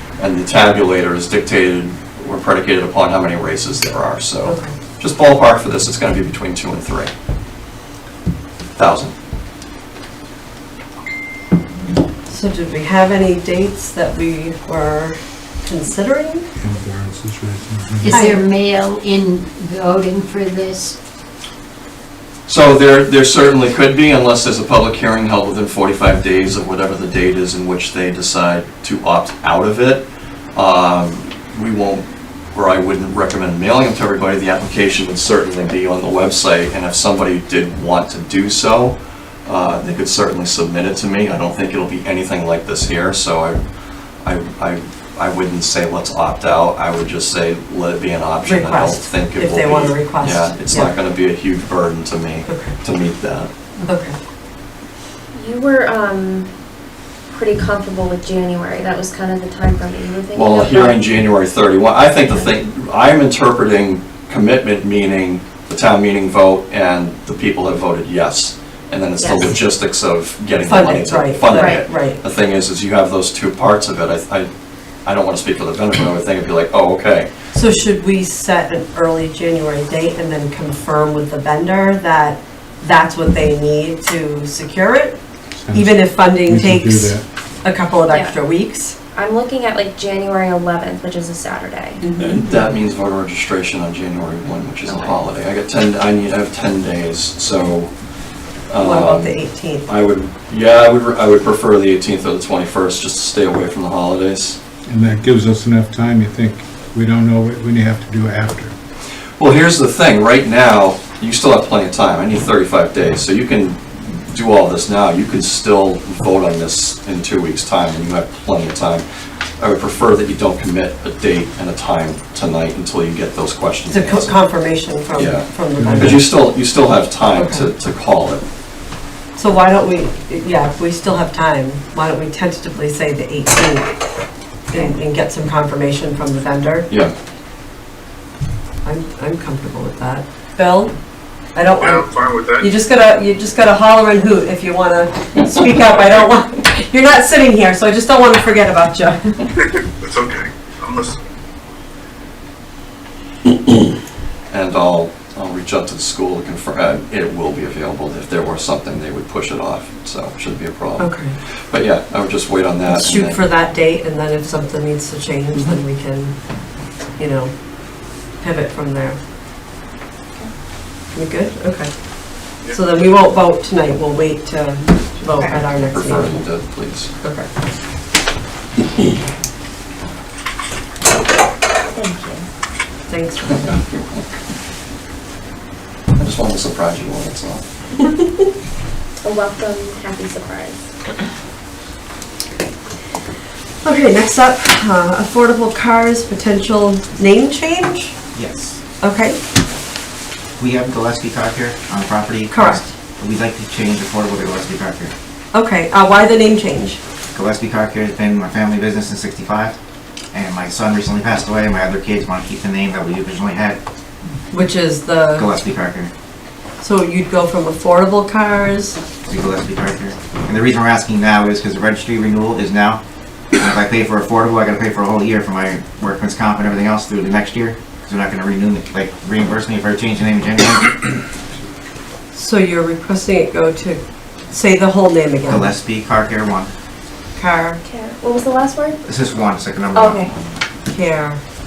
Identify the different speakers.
Speaker 1: and the tabulator is dictated or predicated upon how many races there are, so.
Speaker 2: Okay.
Speaker 1: Just ballpark for this, it's gonna be between two and three thousand.
Speaker 3: So did we have any dates that we were considering?
Speaker 4: Is there mail in voting for this?
Speaker 1: So there, there certainly could be, unless there's a public hearing held within 45 days of whatever the date is in which they decide to opt out of it. Um, We won't, or I wouldn't recommend mailing them to everybody. The application would certainly be on the website, and if somebody did want to do so, uh, they could certainly submit it to me. I don't think it'll be anything like this here, so I, I, I I wouldn't say let's opt out. I would just say let it be an option. I don't
Speaker 3: Request,
Speaker 1: think it will be.
Speaker 3: if they wanna request,
Speaker 1: Yeah, it's
Speaker 3: yeah.
Speaker 1: not gonna be a huge burden to me
Speaker 3: Okay.
Speaker 1: to meet that.
Speaker 3: Okay.
Speaker 5: You were um, pretty comfortable with January. That was kind of the time frame that you were thinking
Speaker 1: Well,
Speaker 5: of,
Speaker 1: here
Speaker 5: right?
Speaker 1: in January 31, I think the thing, I'm interpreting commitment meaning the town meeting vote and the people have voted yes. And then it's the
Speaker 5: Yes.
Speaker 1: logistics of getting the money
Speaker 3: Funding,
Speaker 1: to
Speaker 3: right,
Speaker 1: funding
Speaker 3: right,
Speaker 1: it.
Speaker 3: right.
Speaker 1: The thing is, is you have those two parts of it. I, I, I don't want to speak for the benefit of it. I think it'd be like, oh, okay.
Speaker 3: So should we set an early January date and then confirm with the vendor that that's what they need to secure it? Even if funding takes a couple of
Speaker 5: Yeah.
Speaker 3: extra weeks?
Speaker 5: I'm looking at like January 11th, which is a Saturday.
Speaker 3: Mm-hmm.
Speaker 1: And That means voter registration on January 1, which is a holiday. I got 10, I need, I have 10 days, so.
Speaker 3: What about
Speaker 1: um,
Speaker 3: the 18th?
Speaker 1: I would, yeah, I would, I would prefer the 18th or the 21st, just to stay away from the holidays.
Speaker 6: And that gives us enough time, you think, we don't know what we have to do after.
Speaker 1: Well, here's the thing, right now, you still have plenty of time, I need 35 days, so you can do all this now, you could still vote on this in two weeks' time, and you have plenty of time. I would prefer that you don't commit a date and a time tonight until you get those questions
Speaker 3: It's a co-
Speaker 1: answered.
Speaker 3: confirmation from,
Speaker 1: Yeah.
Speaker 3: from the
Speaker 1: Because
Speaker 3: vendor.
Speaker 1: you still, you still have time to, to call it.
Speaker 3: So why don't we, yeah, if we still have time, why don't we tentatively say the 18th and, and get some confirmation from the vendor?
Speaker 1: Yeah,
Speaker 3: I'm, I'm comfortable with that. Bill? I don't
Speaker 7: Yeah, I'm
Speaker 3: want,
Speaker 7: fine with that.
Speaker 3: you just gotta, you just gotta holler and hoot if you wanna speak up. I don't want, you're not sitting here, so I just don't wanna forget about you.
Speaker 7: It's okay. I'm listening.
Speaker 1: and I'll, I'll reach out to the school to confirm, uh, it will be available, if there were something, they would push it off, so it shouldn't be a problem.
Speaker 3: Okay.
Speaker 1: But yeah, I would just wait on that. and
Speaker 3: Shoot
Speaker 1: then-
Speaker 3: for that date, and then if something needs to change, then we can, you know, pivot from there. We good? Okay. So then we won't vote tonight, we'll wait to vote at our next
Speaker 1: Prefer
Speaker 3: meeting.
Speaker 1: you to, please.
Speaker 3: Okay. Thank you. Thanks.
Speaker 1: I just wanted to surprise you all, that's all.
Speaker 5: A welcome, happy surprise.
Speaker 3: Okay, next up, uh, affordable cars, potential name change?
Speaker 8: Yes.
Speaker 3: Okay,
Speaker 8: We have Gillespie Cocker on property.
Speaker 3: Correct.
Speaker 8: We'd like to change affordable to Gillespie Cocker.
Speaker 3: okay, uh, why the name change?
Speaker 8: Gillespie Cocker has been my family business since sixty-five, and my son recently passed away, and my other kids want to keep the name that we originally had,
Speaker 3: Which is the.
Speaker 8: Gillespie Cocker,
Speaker 3: So you'd go from affordable cars,
Speaker 8: to Gillespie Cocker. And the reason we're asking now is because the registry renewal is now. And If I pay for affordable, I gotta pay for a whole year for my workman's comp and everything else through the next year, because they're not gonna renew, me- like reimburse me if I change the name in January.
Speaker 3: so you're requesting it go to, say the whole name again.
Speaker 8: Gillespie Cocker one.
Speaker 3: Car
Speaker 5: Okay. What was the last word?
Speaker 8: It's just one, it's like a number one.
Speaker 5: Okay.
Speaker 3: Care